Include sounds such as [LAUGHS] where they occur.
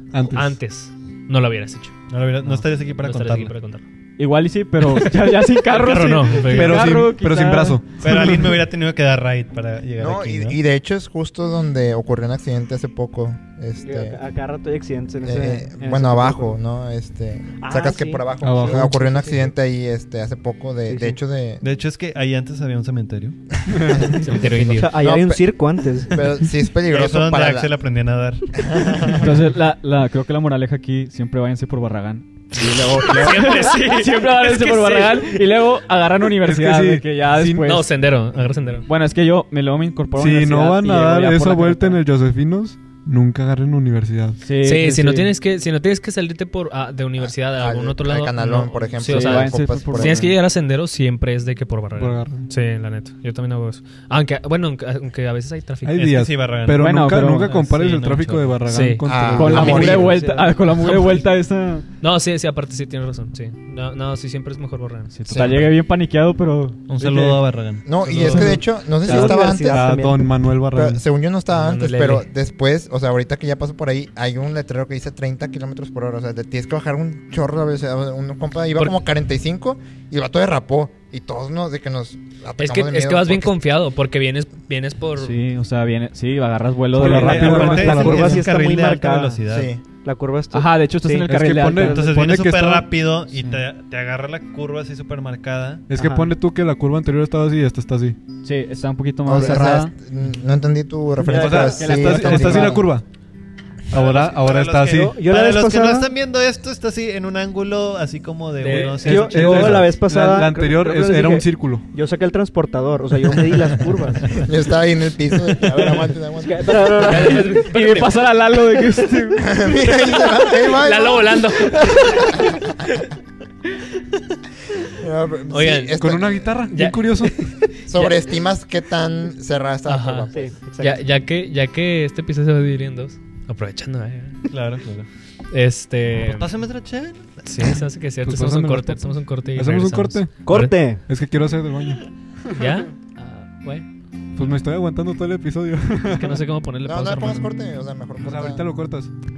Antes. antes. No lo hubieras hecho. No, lo hubiera- no estarías aquí para No estarías aquí contarlo. para contarlo. Igual y sí, pero ya, ya sin carro. carro sí. no, Pero, carro, sin, pero quizá- sin brazo. Pero alguien [LAUGHS] me hubiera tenido que dar ride para llegar No, aquí. y, ¿no? y de hecho es justo donde ocurrió un accidente hace poco. Este. Acá acá rato hay accidentes en ese. eh, en ese bueno, tipo de abajo, cosas. ¿no? Este, Ah, sacas sí. que por abajo, Abajo. Ah, ocurrió un Sí, sí, sí. accidente ahí este hace poco de, Sí, de sí. hecho de De hecho, es que ahí antes había un [LAUGHS] cementerio. Cementerio O indio. sea, ahí No, hay un pe- [LAUGHS] circo antes. [LAUGHS] pero sí es Ahí fue peligroso donde para la- Axel aprendió a nadar. Entonces, la, la- creo que la moraleja aquí siempre váyanse por Barragán. y luego- luego- Siempre [LAUGHS] sí. Siempre váyanse que por sí. Barragán y luego agarran universidad. sí, de que ya sí, después. No, sendero. Agarra sendero. bueno, es que yo me luego me incorporo a la Si no universidad van y a llego ya dar por esa la vuelta en el carretera. Josefines, nunca agarren universidad. Sí, Sí, sí, si no sí. tienes que si no tienes que salirte por ah, de universidad a al- algún otro al lado. canalón, no. por ejemplo. Sí, o Sí, sea, vayan copas siempre por por si tienes que ahí. llegar a sendero siempre es de que por Por barrera. agarrar. Sí, la neta. Yo también hago eso. Aunque bueno, aunque, aunque a veces hay tráfico. Hay Es que días. sí, Barragán. pero Bueno, nunca, pero- nunca compares Sí, el no, tráfico mucho. de Barragán Sí. con Ah, el- Con la A morir. mugre vuelta, ah, con la mugre vuelta esa. No, sí, sí, aparte sí tienes razón, sí. No, no, sí siempre es mejor barrera. Sí, total, Siempre. llegué bien paniqueado, pero. Un saludo a Barragán. No, y es que de hecho, no sé si Cada estaba antes, universidad. Está también. Ah, Don Manuel Barragán. pero según yo no estaba Ah, antes, ándale. pero después, o sea, ahorita que ya paso por ahí, hay un letrero que dice 30 kilómetros por hora, o sea, te tienes que bajar un chorro, a veces, un compa iba Por- como 45 y el vato derrapó y todos nos, de que nos atacamos Es que, de es que miedo vas bien porque- confiado porque vienes vienes por [LAUGHS] Sí, o sea, viene, sí, agarras vuelo Por de la lo rápida, rápido. aparte- la curva. sí está muy marcada. velocidad. Sí. La curva está. Ajá, de hecho estás Sí. en el Es carril que de alta pone- velocidad. Entonces Ponle viene que súper estaba- rápido y te, te agarra la curva así súper marcada. Es que Ajá. ponle tú que la curva anterior estaba así y esta está así. Sí, está un poquito O más sea, cerrada. o sea, est- no entendí tu referencia. O sea, pero que la sí, Está, está está así así. la curva. Ahora, ahora Para está los así. que- Yo- yo la para vez los que no pasada- están viendo esto, está así en un ángulo así como de, De- unos yo- 180 yo grados. la vez pasada, La, creo- anterior creo que es- les era dije- un círculo. Yo saqué el transportador, o sea, yo medí las [LAUGHS] curvas. [LAUGHS] [LAUGHS] Yo estaba ahí en el piso. De que, a ver, [LAUGHS] aguanten, aguanten. Pero, pero, [LAUGHS] pero- Y me pasar a Lalo de que [LAUGHS] este- Mira, ahí se va, ahí va, ahí Lalo va. [LAUGHS] volando. No, pero- sí, Oigan, esta- Con una guitarra. Bien Ya. curioso. [LAUGHS] Sobreestimas qué tan cerrada está la Ajá. curva. sí, exacto. Ya, ya que ya que este episodio se va a dividir en dos, aprovechando eh, Claro, claro. este Pues pásame otra chela. sí, se hace que es cierto, Pues hacemos un pásamelo, corte, papi. hacemos un corte y Hacemos un regresamos. corte. Corte. Es que quiero hacer del baño. [LAUGHS] ¿Ya? Ah, bueno, Pues me estoy aguantando todo el episodio. es que no sé cómo ponerle No, no pausa. le pongas hermano. corte. O sea, mejor Pues corta ahorita lo cortas.